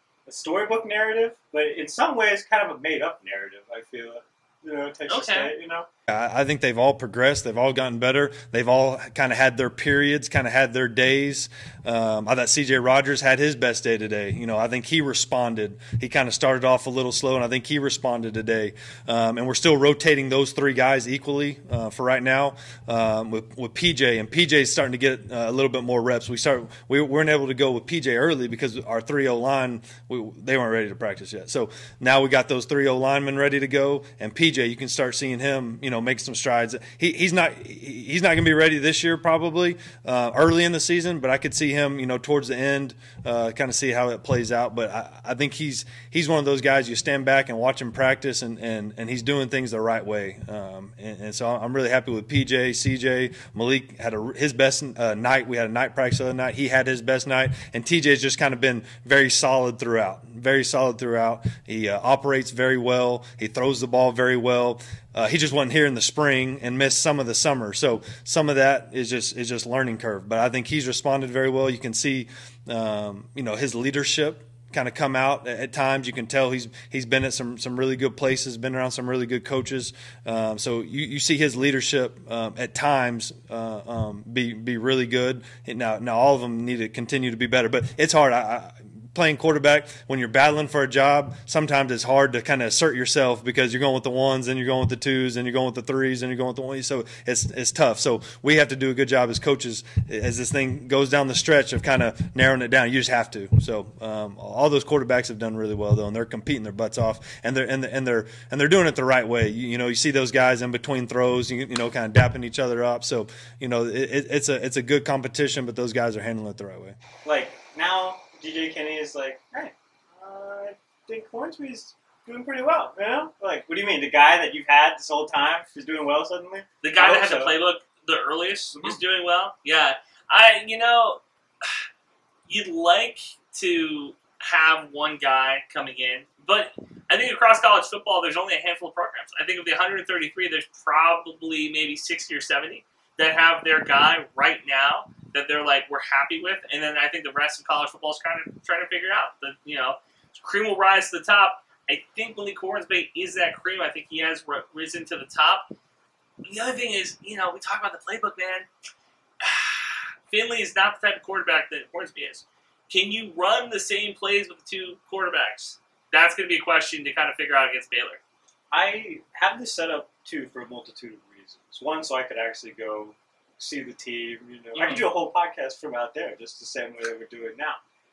a storybook narrative, but in some ways, kind of a made up narrative. I feel you know Texas Okay. State. You know, I I think they've all progressed. They've all gotten better. They've all kind of had their periods, kind of had their days. Um, I thought C.J. Rogers had his best day today. You know, I think he responded. He kind of started off a little slow, and I think he responded today. Um, and we're still rotating those three guys equally uh, for right now um, with, with P.J. And P.J. is starting to get uh, a little bit more reps. We start we weren't able to go with P.J. early because our three O line we, they weren't ready to practice yet. So now we got those three O linemen ready to go, and PJ, you can start seeing him, you know, make some strides. He, he's not he- he's not going to be ready this year probably uh, early in the season, but I could see him, you know, towards the end, uh, kind of see how it plays out. But I, I think he's he's one of those guys you stand back and watch him practice, and and, and he's doing things the right way. Um, and, and so I'm really happy with PJ, CJ, Malik had a, his best uh, night. We had a night practice the other night. He had his best night, and TJ's just kind of been very solid throughout very solid throughout. He uh, operates very well. He throws the ball very well. Uh, he just wasn't here in the spring and missed some of the summer. So some of that is just is just learning curve. But I think he's responded very well. You can see, um, you know, his leadership kind of come out at, at times. You can tell he's he's been at some some really good places, been around some really good coaches. Um, so you, you see his leadership um, at times uh, um, be be really good. And Now now all of them need to continue to be better, but it's hard. I, I, playing quarterback when you're battling for a job sometimes it's hard to kind of assert yourself because you're going with the ones and you're going with the twos and you're going with the threes and you're going with the ones so it's it's tough so we have to do a good job as coaches as this thing goes down the stretch of kind of narrowing it down you just have to so um, all those quarterbacks have done really well though and they're competing their butts off and they're and they're and they're, and they're doing it the right way you, you know you see those guys in between throws you, you know kind of dapping each other up so you know it, it- it's a it's a good competition but those guys are handling it the right way Like now, DJ Kenny is like, hey, uh, I think Hornsby's doing pretty well. You know, like, what do you mean? The guy that you've had this whole time is doing well suddenly? The I guy hope that had the so. Mm-hmm. playbook the earliest is doing well. Yeah, I you know, you'd like to have one guy coming in, but I think across college football, there's only a handful of programs. I think of the 133, there's probably maybe 60 or 70 that have their guy right now that they're like we're happy with, and then I think the rest of college football is kind of trying to figure out the you know cream will rise to the top. I think Malik Hornsby is that cream. I think he has ri- risen to the top. The other thing is, you know, we talk about the playbook, man. Finley is not the type of quarterback that Hornsby is. Can you run the same plays with the two quarterbacks? That's going to be a question to kind of figure out against Baylor. I have this set up too for a multitude of reasons. One, so I could actually go see the team. You know, Mm. I could do a whole podcast from out there, just the same way I would do it now.